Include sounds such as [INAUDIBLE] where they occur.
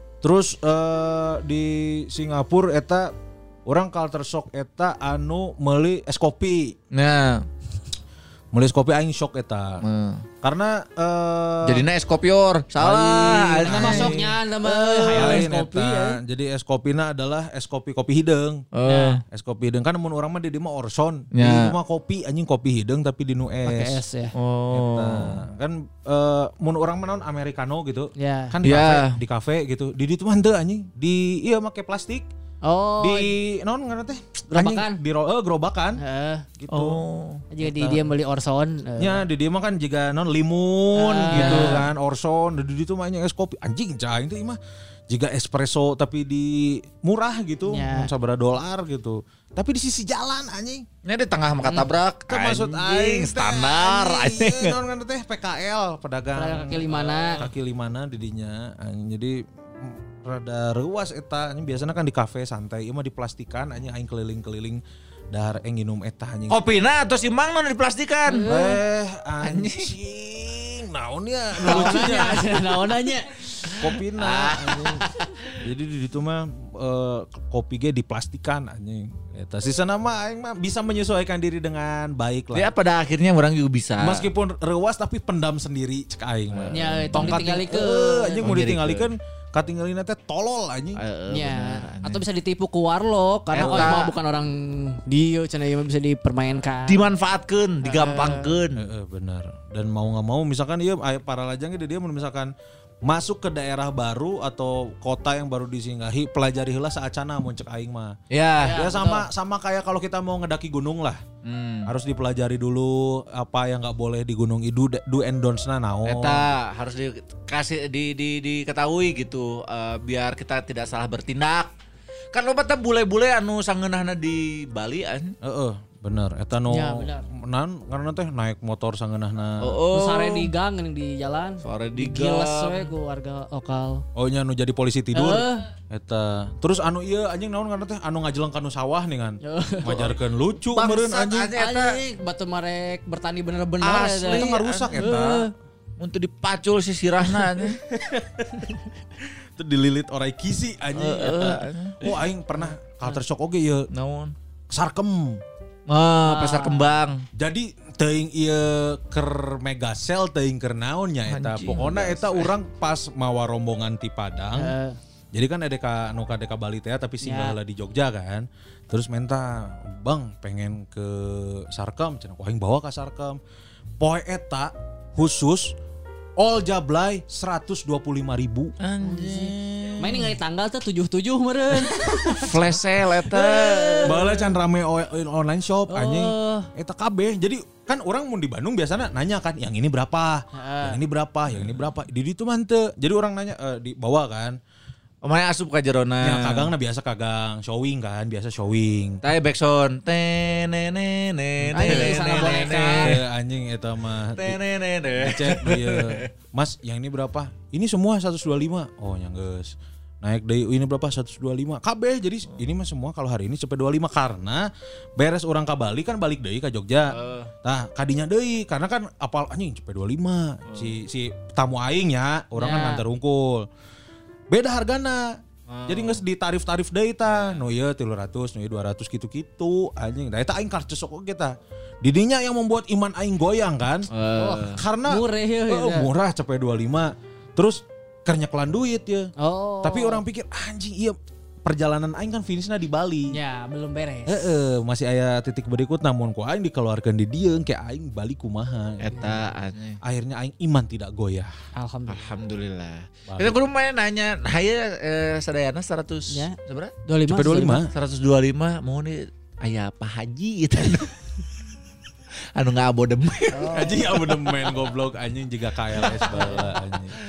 terus eh di Singapura eta orang culture shock eta anu meuli es kopi Nah, meuli es kopi aing shock eta eh. karena eh jadinya es kopior. Salah. Nama masuknya nama es kopi eta. ya. Jadi es kopina adalah es kopi kopi hidung. Eh. Es kopi hidung kan mun urang mah di dieu mah orson. Ya. Di dieu mah kopi anjing kopi hidung tapi di nu es. Pakai es ya. Oh. Nah, kan eh mun urang mah naon americano gitu. Ya. Kan di Ya. kafe, di kafe gitu. Di ditu mah henteu anjing. Di iya make plastik. Oh. di naon ngaran teh? Gerobakan. Di ro- eh, gerobakan Heeh. gitu. Oh. Jadi di dia beli Orson. eh. Ya di dia mah kan juga non limun Ah. gitu kan Orson di ditu mah nya es kopi anjing cah itu mah jika espresso tapi di murah gitu sabaraha dolar gitu tapi di sisi jalan anjing Ini di tengah maka tabrak. Itu maksud aing Anjing, standar anjing anjing. non teh PKL pedagang Pedagang kaki limana. kaki limana didinya anjing jadi rada ruas eta anjing biasanya kan di kafe santai ieu mah diplastikan anjing aing keliling-keliling dahar aing nginum eta anjing Kopina atau si Mang non diplastikan. Eh anjing naon ya [LAUGHS] lucunya Naonanya. [LAUGHS] kopina anjing. Jadi di situ mah eh, kopi ge diplastikan anjing. Eta sisa nama aing mah bisa menyesuaikan diri dengan baik lah. Ya pada akhirnya orang juga bisa. Meskipun rewas tapi pendam sendiri cek aing mah. Ya, Tongkat ditinggalikeun. Eh, anjing mau ditinggalikeun katinggalin teh tolol anjing. Eh, Ya, bener, atau bisa ditipu ke warlock karena oh Eta. emang bukan orang dia cenah bisa dipermainkan. dimanfaatkan, digampangkan. Heeh, benar. Dan mau nggak mau misalkan iya para lajang dia misalkan masuk ke daerah baru atau kota yang baru disinggahi pelajari heula saacana mun cek aing mah. Ya. Ya, sama sama kayak kalau kita mau ngedaki gunung lah. Hmm. Harus dipelajari dulu apa yang nggak boleh di gunung itu do and don'ts-na naon. Eta harus dikasih di, di diketahui gitu eh, biar kita tidak salah bertindak. Kan lo teh bule-bule anu sangeunahna di Bali an. Heeh, bener. Eta no Ya, bener. nan karena teh naik motor sangeunahna. Oh, Terus sare di gang geuning di jalan. Sore di Giles gang. we ku warga lokal. Oh nya nu jadi polisi tidur. Eh. Eta. Terus anu iya anjing naon karena teh anu ngajeleng kanu sawah nih kan. [LAUGHS] Ngajarkeun lucu meureun anjing. anjing. Batu marek bertani bener-bener Asli. Eta ngarusak eta. Untuk dipacul si sirahna anjing. [LAUGHS] Itu dililit orai kisi anjing. eta. Oh aing pernah culture shock oge ieu. Naon? Sarkem. Oh, pasar kembang. Jadi teuing ieu keur megasel teuing keur naon nya eta. Pokona eta urang pas mawa rombongan ti Padang. Eh. Jadi kan ada ka nu ka Bali teh tapi singgah heula di Jogja kan. Terus menta, "Bang, pengen ke Sarkem." Cenah, "Wah, aing bawa ka Sarkem." Poe eta khusus all jablay 125 ribu. Anjing. Main ngali tanggal tuh tujuh tujuh meren. Flash sale eta. Bala can rame online shop anjing. Oh. Eta kabeh. Jadi kan orang mau di Bandung biasanya nanya kan yang ini berapa, yang ini berapa, yang ini berapa. Di itu mah henteu. Jadi orang nanya eh, dibawa kan. Omanya asup ka jerona. Ya kagang nah biasa kagang showing kan, biasa showing. Tapi backsound. Tenenene. Boneka. Eh, anjing eta mah. Tenenene. Cek dia. Mas, yang ini berapa? Ini semua 125. Oh, yang geus. Naik dari ini berapa? 125. KB. Jadi ini mah semua kalau hari ini cepet 25 karena beres orang ke Bali kan balik deui ke Jogja. Nah, kadinya deui karena kan apal anjing cepet 25. Si si tamu aing ya, orang kan Ya. nganter unggul. Beda hargana. Jadi nggak di tarif-tarif deui ta. Nu ieu 300, nu ieu 200 gitu-gitu anjing. Da eta aing kartu sok kita. Didinya yang membuat iman aing goyang kan. karena Murah ya, ya. murah cepet 25. Terus kenyeklan duit ya. Oh. Tapi orang pikir anjing iya perjalanan aing kan finishnya di Bali. ya belum beres. Heeh, masih aya titik berikut namun ku aing dikeluarkan di dieu kayak aing balik kumaha. Eta anjing. Akhirnya aing iman tidak goyah. Alhamdulillah. Alhamdulillah. Kita kudu main nanya, haya eh, sadayana 100 Ya. seberapa? 25. Cepet 25. 125 mau nih aya Pak Haji gitu. [LAUGHS] anu nggak abodemen. [LAUGHS] Anjing abodemen goblok anjing juga KLS bala anjing.